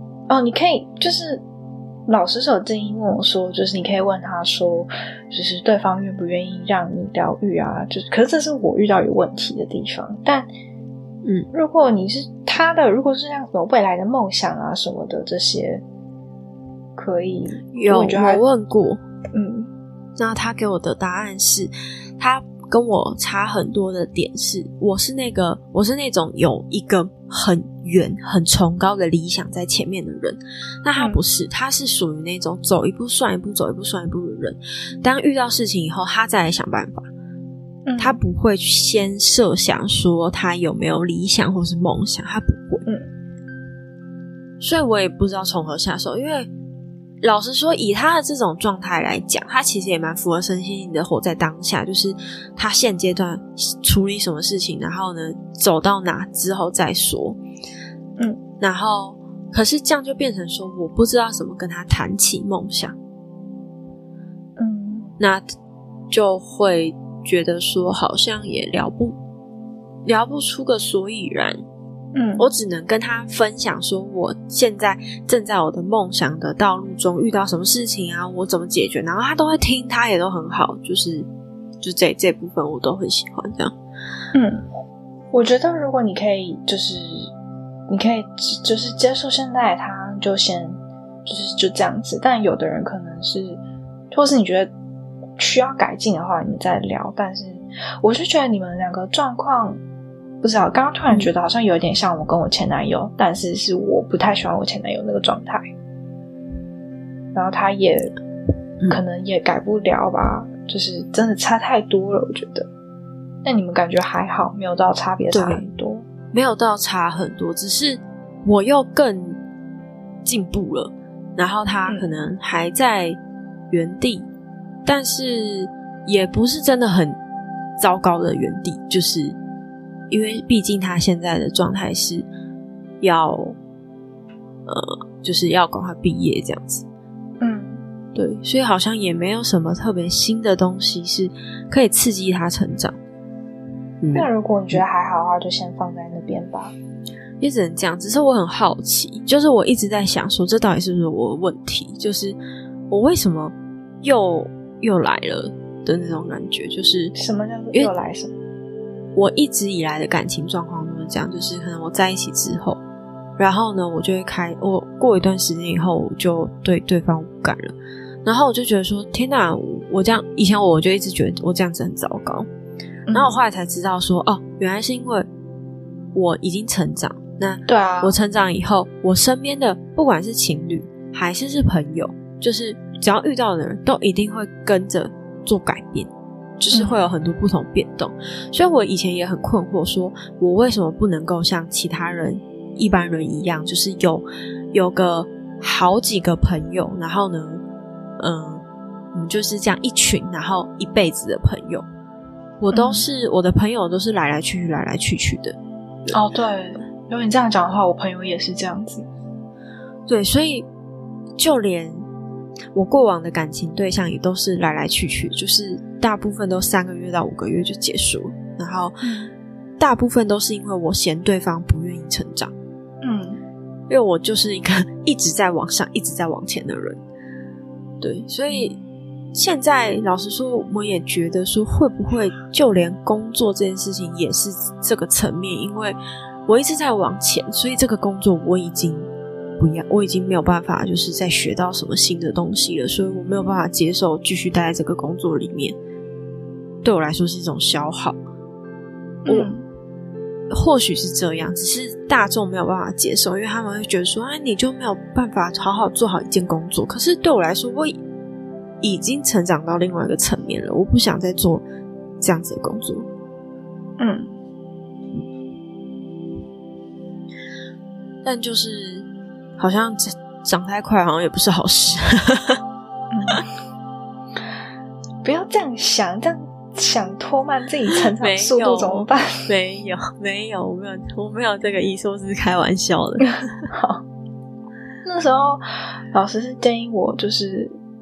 哦，你可以就是。老师是有建议问我说，就是你可以问他说，就是对方愿不愿意让你疗愈啊？就是，可是这是我遇到有问题的地方。但，嗯，如果你是他的，如果是像什么未来的梦想啊什么的这些，可以有我问过，嗯，那他给我的答案是，他。跟我差很多的点是，我是那个，我是那种有一个很远、很崇高的理想在前面的人。那他不是，他是属于那种走一步算一步、走一步算一步的人。当遇到事情以后，他再来想办法。他不会先设想说他有没有理想或是梦想，他不会。嗯，所以我也不知道从何下手，因为。老实说，以他的这种状态来讲，他其实也蛮符合身心灵的活在当下。就是他现阶段处理什么事情，然后呢，走到哪之后再说。嗯，然后可是这样就变成说，我不知道怎么跟他谈起梦想。嗯，那就会觉得说，好像也聊不聊不出个所以然。嗯，我只能跟他分享说，我现在正在我的梦想的道路中遇到什么事情啊，我怎么解决，然后他都会听，他也都很好，就是就这这部分我都很喜欢这样。嗯，我觉得如果你可以，就是你可以就是接受现在，他就先就是就这样子。但有的人可能是，或是你觉得需要改进的话，你们再聊。但是我是觉得你们两个状况不知道，刚刚突然觉得好像有点像我跟我前男友，但是是我不太喜欢我前男友那个状态，然后他也可能也改不了吧，就是真的差太多了，我觉得。那你们感觉还好，没有到差别差很多，没有到差很多，只是我又更进步了，然后他可能还在原地，但是也不是真的很糟糕的原地，就是因为毕竟他现在的状态是要呃，就是要赶快毕业这样子，嗯，对，所以好像也没有什么特别新的东西是可以刺激他成长。那如果你觉得还好的话，就先放在那边吧。也只能这样。只是我很好奇，就是我一直在想，说这到底是不是我的问题？就是我为什么又又来了的那种感觉？就是什么叫做又来什么？我一直以来的感情状况都是这样，就是可能我在一起之后，然后呢，我就会开，我过一段时间以后，我就对对方无感了。然后我就觉得说，天哪，我这样以前我就一直觉得我这样子很糟糕。然后我后来才知道说，哦，原来是因为我已经成长。那对啊，我成长以后，我身边的不管是情侣还是是朋友，就是只要遇到的人都一定会跟着做改变，就是会有很多不同变动。所以我以前也很困惑，说我为什么不能够像其他人一般人一样，就是有有个好几个朋友，然后呢，嗯，我们就是这样一群，然后一辈子的朋友。我都是我的朋友，都是来来去去，来来去去的。哦，对，如果你这样讲的话，我朋友也是这样子。对，所以就连我过往的感情对象也都是来来去去，就是大部分都三个月到五个月就结束了。然后大部分都是因为我嫌对方不愿意成长。嗯，因为我就是一个一直在往上、一直在往前的人。对，所以。现在老实说，我们也觉得说，会不会就连工作这件事情也是这个层面？因为我一直在往前，所以这个工作我已经不要，我已经没有办法，就是在学到什么新的东西了，所以我没有办法接受继续待在这个工作里面。对我来说是一种消耗。嗯，或许是这样，只是大众没有办法接受，因为他们会觉得说，哎，你就没有办法好好做好一件工作。可是对我来说，我。已经成长到另外一个层面了，我不想再做这样子的工作。嗯，但就是好像长长太快，好像也不是好事。不要这样想，这样想拖慢自己成长速度怎么办？没有，没有，我没有，我没有这个意思，我是开玩笑的。好，那时候老师是建议我就是。